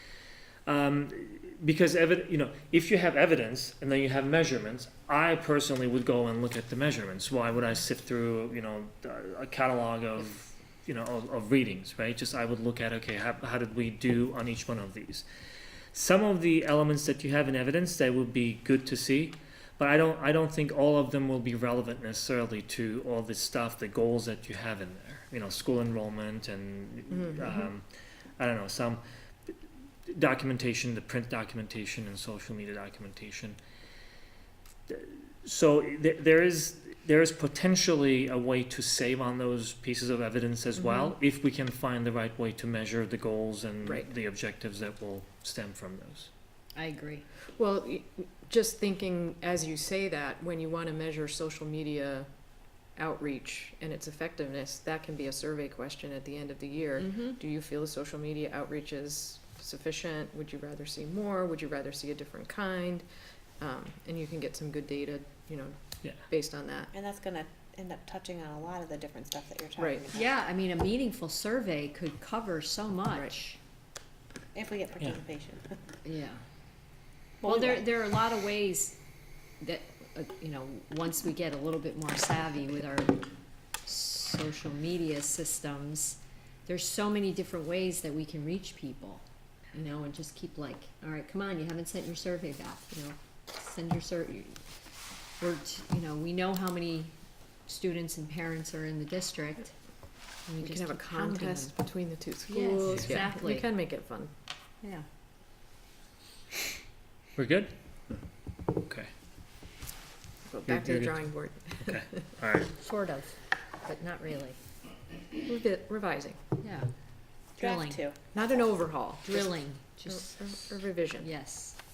Um, because evi- you know, if you have evidence and then you have measurements, I personally would go and look at the measurements. Why would I sift through, you know, a- a catalog of, you know, of, of readings, right? Just I would look at, okay, how, how did we do on each one of these? Some of the elements that you have in evidence that would be good to see, but I don't, I don't think all of them will be relevant necessarily to all the stuff, the goals that you have in there. You know, school enrollment and, Mhm. um, I don't know, some documentation, the print documentation and social media documentation. So th- there is there is potentially a way to save on those pieces of evidence as Mm-hmm. well if we can find the right way to measure the goals and Right. the objectives that will stem from those. I agree. Well, y- just thinking as you say that, when you want to measure social media outreach and its effectiveness, that can be a survey question at the end of the year. Mm-hmm. Do you feel the social media outreach is sufficient? Would you rather see more? Would you rather see a different kind? Um, and you can get some good data, you know, Yeah. based on that. And that's gonna end up touching on a lot of the different stuff that you're talking Right. about. Yeah, I mean, a meaningful survey could cover so much. If we get participation. Yeah. Well, Well, we there, will. there are a lot of ways that, uh, you know, once we get a little bit more savvy with our social media systems, there's so many different ways that we can reach people, you know, and just keep like, all right, come on, you haven't sent your survey back, you know, send your survey. We're, t- you know, we know how many students and parents are in the district. and You can just have a keep counting them. contest between the two schools. Yeah, exactly. You can make it fun. Yeah. We're good? Okay. Go back to you're the good. drawing board. All right. Sort of, but not really. Revi- Revising, Yeah. Drilling. Draft two. not an overhaul. just Drilling, a- just, a- A revision. yes.